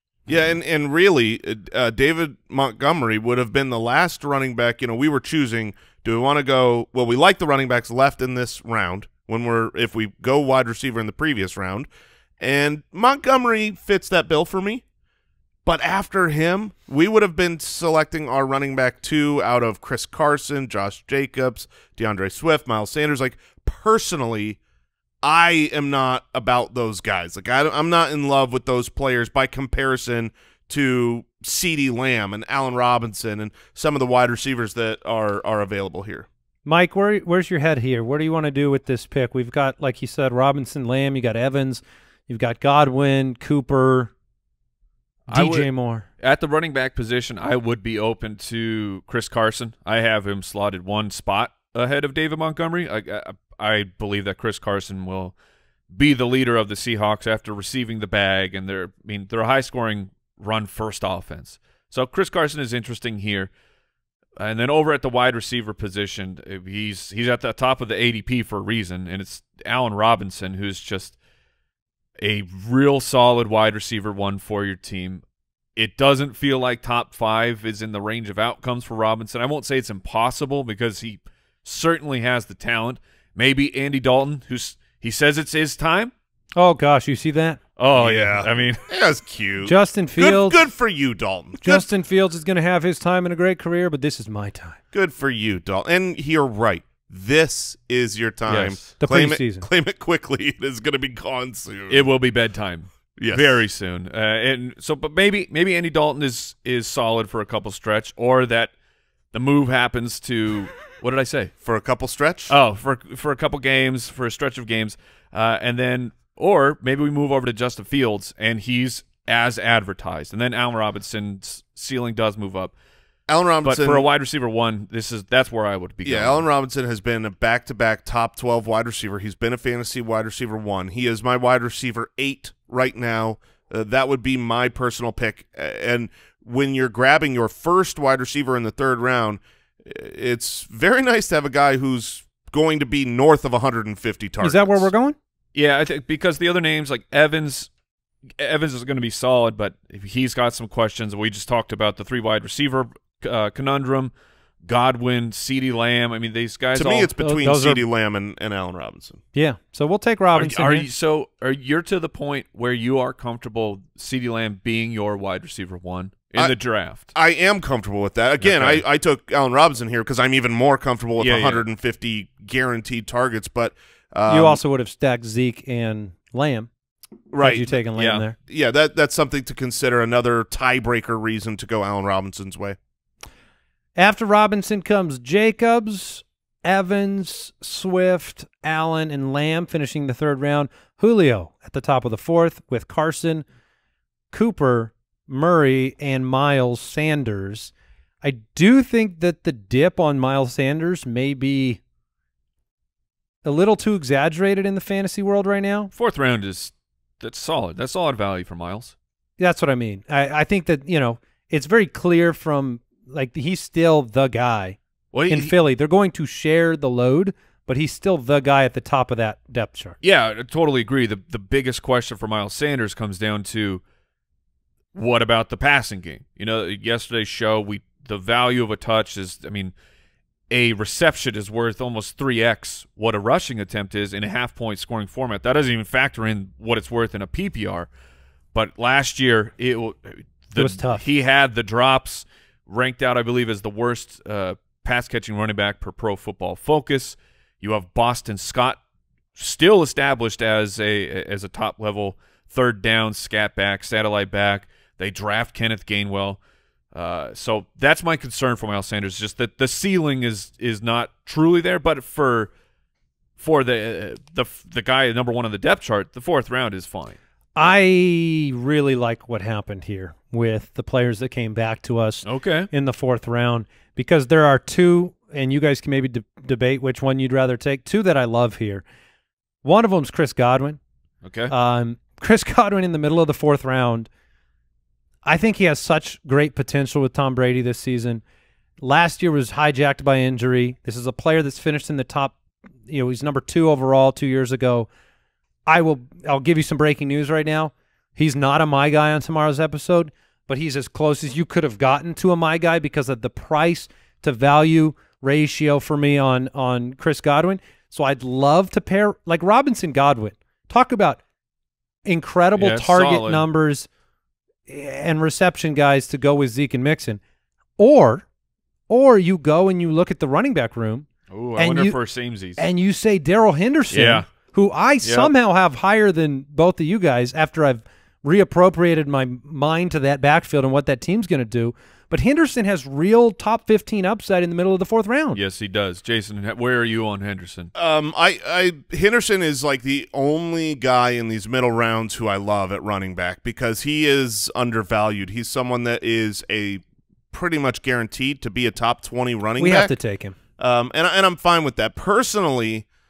Yeah, and and really, uh, David Montgomery would have been the last running back. You know, we were choosing: do we want to go? Well, we like the running backs left in this round. When we're if we go wide receiver in the previous round, and Montgomery fits that bill for me. But after him, we would have been selecting our running back two out of Chris Carson, Josh Jacobs, D'Andre Swift, Miles Sanders. Like personally, I am not about those guys. Like I, am not in love with those players by comparison to CeeDee Lamb and Allen Robinson and some of the wide receivers that are are available here. Mike, where where's your head here? What do you want to do with this pick? We've got, like you said, Robinson, Lamb. You got Evans. You've got Godwin, Cooper, I DJ would- Moore. At the running back position, I would be open to Chris Carson. I have him slotted one spot ahead of David Montgomery. I, I, I believe that Chris Carson will be the leader of the Seahawks after receiving the bag, and they're I mean they're a high scoring run first offense. So Chris Carson is interesting here. And then over at the wide receiver position, uh, he's he's at the top of the ADP for a reason, and it's Allen Robinson, who's just a real solid wide receiver one for your team. It doesn't feel like top five is in the range of outcomes for Robinson. I won't say it's impossible because he certainly has the talent. Maybe Andy Dalton, who's he says it's his time. Oh gosh, you see that? Oh Yeah. yeah, I mean, That's cute. Justin good, Fields. good for you, Dalton. Good, Justin Fields is going to have his time in a great career, but this is my time. good for you, Dalton. And you're right. This is your time. Yes. The claim preseason. It, claim it quickly. It is going to be gone soon. it will be bedtime yes. very soon. Uh, and so, but maybe maybe Andy Dalton is is solid for a couple stretch, or that the move happens to what did I say? for a couple stretch. Oh, for for a couple games, for a stretch of games, uh, and then or maybe we move over to Justin Fields and he's as advertised, and then Allen Robinson's ceiling does move up. Allen Robinson, But for a wide receiver one, this is that's where I would be. Yeah, going. Allen Robinson has been a back-to-back top 12 wide receiver. He's been a fantasy wide receiver one. He is my wide receiver eight right now. Uh, that would be my personal pick. Uh, And when you're grabbing your first wide receiver in the third round, uh, it's very nice to have a guy who's going to be north of 150 targets. Is that where we're going? Yeah, I think because the other names like Evans, Evans is going to be solid, but he's got some questions. We just talked about the three wide receiver uh, conundrum. Godwin, CeeDee Lamb. I mean, these guys. To me, it's between those are- CeeDee Lamb and, and Allen Robinson. Yeah. So we'll take Robinson. are here. you so? Are you're to the point where you are comfortable CeeDee Lamb being your wide receiver one in I- the draft? I am comfortable with that. Again, Okay. I, I took Allen Robinson here because I'm even more comfortable with Yeah, yeah. 150 guaranteed targets. But um, you also would have stacked Zeke and Lamb. right, you taken Lamb Yeah. there? yeah, that that's something to consider. Another tiebreaker reason to go Allen Robinson's way. After Robinson comes Jacobs, Evans, Swift, Allen, and Lamb finishing the third round. Julio at the top of the fourth with Carson, Cooper, Murray, and Miles Sanders. I do think that the dip on Miles Sanders may be a little too exaggerated in the fantasy world right now. Fourth round is that's solid. That's solid value for Miles. That's what I mean. I, I think that, you know, it's very clear from like he's still the guy Well, in he- Philly. They're going to share the load, but he's still the guy at the top of that depth chart. Yeah, I totally agree. The the biggest question for Miles Sanders comes down to what about the passing game? You know, yesterday's show, we the value of a touch is, I mean, a reception is worth almost three x what a rushing attempt is in a half point scoring format. That doesn't even factor in what it's worth in a PPR. But last year, it, the, was tough. He had the drops ranked out, I believe, as the worst uh, pass catching running back per Pro Football Focus. You have Boston Scott still established as a as a top level third down scat back, satellite back. They draft Kenneth Gainwell. Uh, so that's my concern for Miles Sanders, just that the ceiling is is not truly there. But for for the the the guy number one on the depth chart, the fourth round is fine. I really like what happened here with the players that came back to us Okay. in the fourth round because there are two, and you guys can maybe de- debate which one you'd rather take. Two that I love here. One of them's Chris Godwin. Okay. Um, Chris Godwin in the middle of the fourth round. I think he has such great potential with Tom Brady this season. Last year was hijacked by injury. This is a player that's finished in the top. You know, he's number two overall two years ago. I will. I'll give you some breaking news right now. He's not a my guy on tomorrow's episode, but he's as close as you could have gotten to a my guy because of the price to value ratio for me on on Chris Godwin. So I'd love to pair like Robinson Godwin. Talk about incredible Yeah, target solid. numbers and reception guys to go with Zeke and Mixon, or or you go and you look at the running back room Ooh, I and wonder you- for Samesies. and you say Darrell Henderson, Yeah. who I somehow have higher than both of you guys after I've reappropriated my mind to that backfield and what that team's going to do. But Henderson has real top 15 upside in the middle of the fourth round. yes, he does. Jason, where are you on Henderson? Um, I, I Henderson is like the only guy in these middle rounds who I love at running back because he is undervalued. He's someone that is a pretty much guaranteed to be a top twenty running back. we back. have to take him. Um, and and I'm fine with that. Personally,